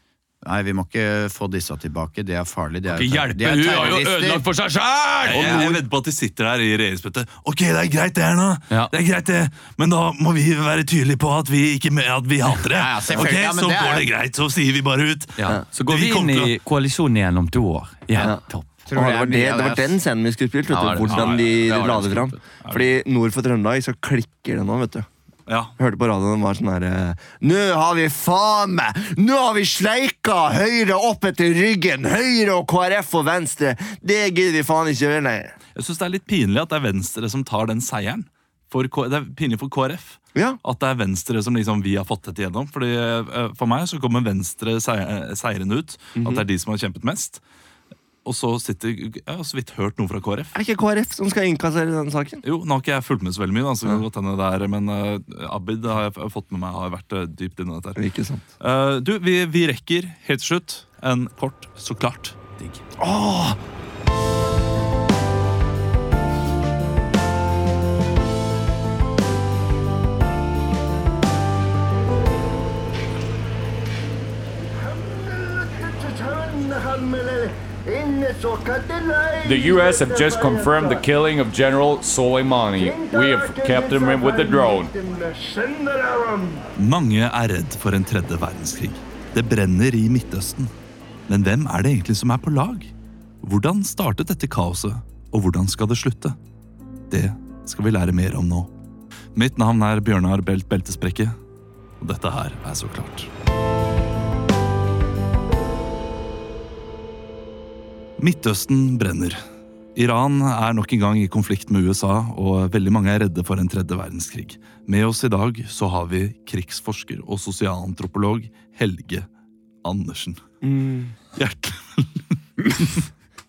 Nei, vi må ikke få disse tilbake. Det er farlig. Det er, Ikke hjelpe, de er hun har jo ødelagt for seg sjæl! Jeg, jeg vedder på at de sitter her i regjeringsbøttet. Ok, det er greit det her nå, Ja. det er greit det, men da må vi være tydelige på at vi, ikke, at vi hater det. Ja, ja, ok, Ja, Så det er går det greit, så sier vi bare ut. Ja. Så går Vi vi inn i koalisjonen igjen om to år. Ja, Ja. topp. Tror det det, var det, det var den scenen vi skulle spilt. Vet Ja, du, hvordan ja, de det la det fram. Fordi nord for Trøndelag så klikker det nå, vet du. Ja. Jeg hørte på radioen den var sånn her Nå har vi faen meg Nå har vi sleika Høyre opp etter ryggen! Høyre og KrF og Venstre! Det gidder vi faen ikke gjøre lenger. Jeg syns det er litt pinlig at det er Venstre som tar den seieren. For, det er pinlig for KrF. Ja, At det er Venstre som liksom vi har fått dette gjennom. Fordi eh, For meg så kommer Venstre seier- seirende ut. At det er de som har kjempet mest. Og så sitter Jeg har så vidt hørt noe fra KrF. Er det ikke KrF som skal innkassere denne saken? Jo, Nå har ikke jeg fulgt med så veldig mye, da, så godt hende det er, men uh, Abid har jeg fått med meg har vært uh, dypt inne i dette. her. Ikke sant. Uh, du, vi, vi rekker helt til slutt en kort, så klart digg. The U.S. have just confirmed the killing of General Soleimani. We have kept him with the drone. Mange er redd for en tredje verdenskrig. Det brenner i Midtøsten. Men hvem er det egentlig som er på lag? Hvordan startet dette kaoset, og hvordan skal det slutte? Det skal vi lære mer om nå. Mitt navn er Bjørnar Belt Beltesprekke, og dette her er så klart. Midtøsten brenner. Iran er nok en gang i konflikt med USA, og veldig mange er redde for en tredje verdenskrig. Med oss i dag så har vi krigsforsker og sosialantropolog Helge Andersen. Hjertelig